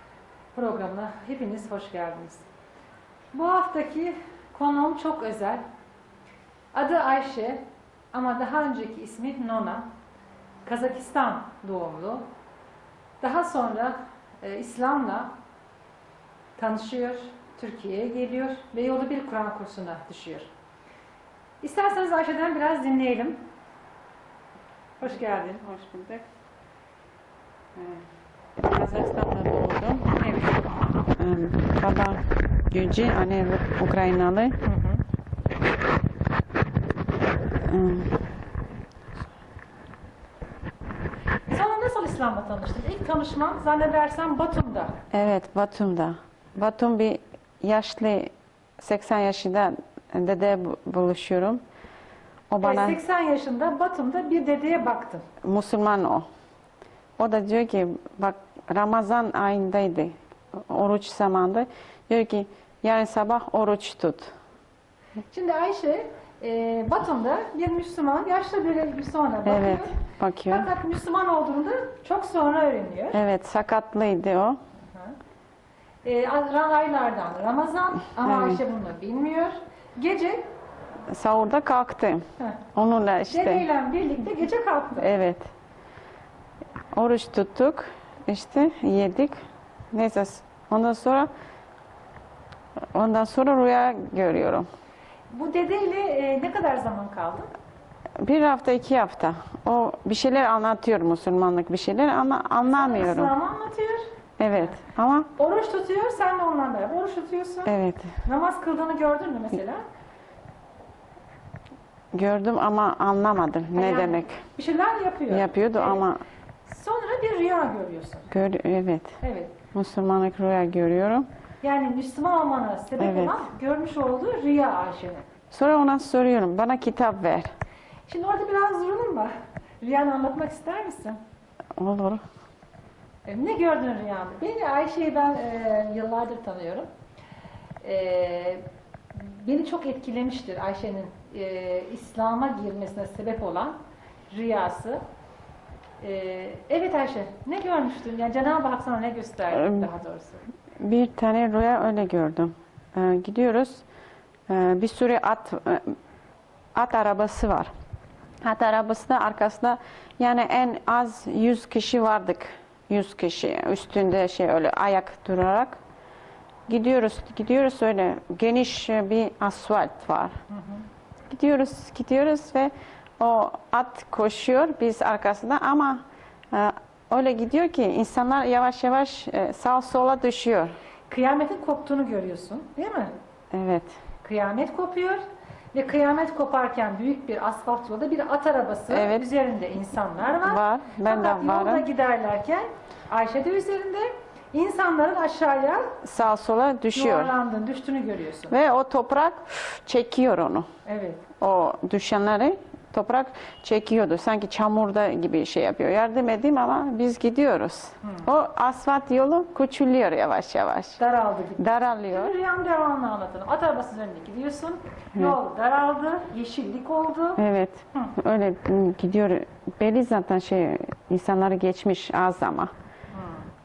programına hepiniz hoş geldiniz. Bu haftaki konuğum çok özel. Adı Ayşe ama daha önceki ismi Nona. Kazakistan doğumlu. Daha sonra e, İslam'la tanışıyor, Türkiye'ye geliyor ve yolu bir Kur'an kursuna düşüyor. İsterseniz Ayşe'den biraz dinleyelim. Hoş geldin. Hoş bulduk. Ee, Kazakistan'da doğdum. Evet. Ee, Baba Gürcü, anne Ukraynalı. Hı hı. Ee, Sonra nasıl İslam'la tanıştın? İlk tanışman zannedersem Batum'da. Evet, Batum'da. Batum bir yaşlı 80 yaşında dede bu- buluşuyorum. O bana Evet, 80 yaşında Batum'da bir dedeye baktın. Müslüman o. O da diyor ki bak Ramazan ayındaydı. Oruç zamandı. Diyor ki yarın sabah oruç tut. Şimdi Ayşe e, Batum'da bir Müslüman yaşlı bir sonra bakıyor. Evet, bakıyor. Fakat Müslüman olduğunu da çok sonra öğreniyor. Evet, sakatlıydı o. E, aylardan Ramazan ama Evet. Ayşe bunu bilmiyor. Gece Sahurda kalktı. heh, Onunla işte. dedeyle birlikte gece kalktı. Evet. Oruç tuttuk. işte yedik. Neyse ondan sonra ondan sonra rüya görüyorum. Bu dedeyle e, ne kadar zaman kaldın? Bir hafta iki hafta. O bir şeyler anlatıyor Müslümanlık bir şeyler ama anlamıyorum. İslam'ı anlatıyor. Evet ama Oruç tutuyor, sen de onunla beraber oruç tutuyorsun. evet Namaz kıldığını gördün mü mesela? Gördüm ama anlamadım ne Yani demek. Bir şeyler yapıyor. Yapıyordu Evet. ama Sonra bir rüya görüyorsun. gör, evet Evet. Müslümanlık rüya görüyorum. Yani Müslüman olmana sebep Evet. olan görmüş olduğu rüya Ayşe'nin. Sonra ona soruyorum bana kitap ver. Şimdi orada biraz duralım mı? Rüyanı anlatmak ister misin? Olur. E, Ne gördün rüyanda? Beni Ayşe'yi ben e, yıllardır tanıyorum. E, beni çok etkilemiştir Ayşe'nin e, İslam'a girmesine sebep olan rüyası. E, evet Ayşe, ne görmüştün? Yani Cenab-ı Hak sana ne gösterdi daha doğrusu? Bir tane rüya öyle gördüm. Ee, gidiyoruz. Ee, bir sürü at e, at arabası var. At arabası da arkasında yani en az 100 kişi vardık. 100 kişi üstünde şey öyle ayak durarak gidiyoruz gidiyoruz öyle geniş bir asfalt var. Gidiyoruz gidiyoruz ve o at koşuyor biz arkasında ama e, öyle gidiyor ki insanlar yavaş yavaş e, sağ sola düşüyor. Kıyametin koptuğunu görüyorsun, değil mi? Evet. Kıyamet kopuyor ve kıyamet koparken büyük bir asfalt yolda bir at arabası Evet. üzerinde insanlar var. Var. Ben Fakat de yolda varım. giderlerken Ayşe de üzerinde insanların aşağıya Sağ sola düşüyor. yuvarlandığını, düştüğünü görüyorsun. Ve o toprak çekiyor onu. Evet. O düşenleri toprak çekiyordu. Sanki çamurda gibi şey yapıyor. Yardım edeyim ama biz gidiyoruz. O asfalt yolu küçülüyor yavaş yavaş. Daraldı gibi. Daralıyor. Şimdi rüyanın devamını anlatalım. At arabası üzerinde gidiyorsun. Yol daraldı, yeşillik oldu. Evet. Öyle gidiyor. Belli zaten şey insanları geçmiş az ama.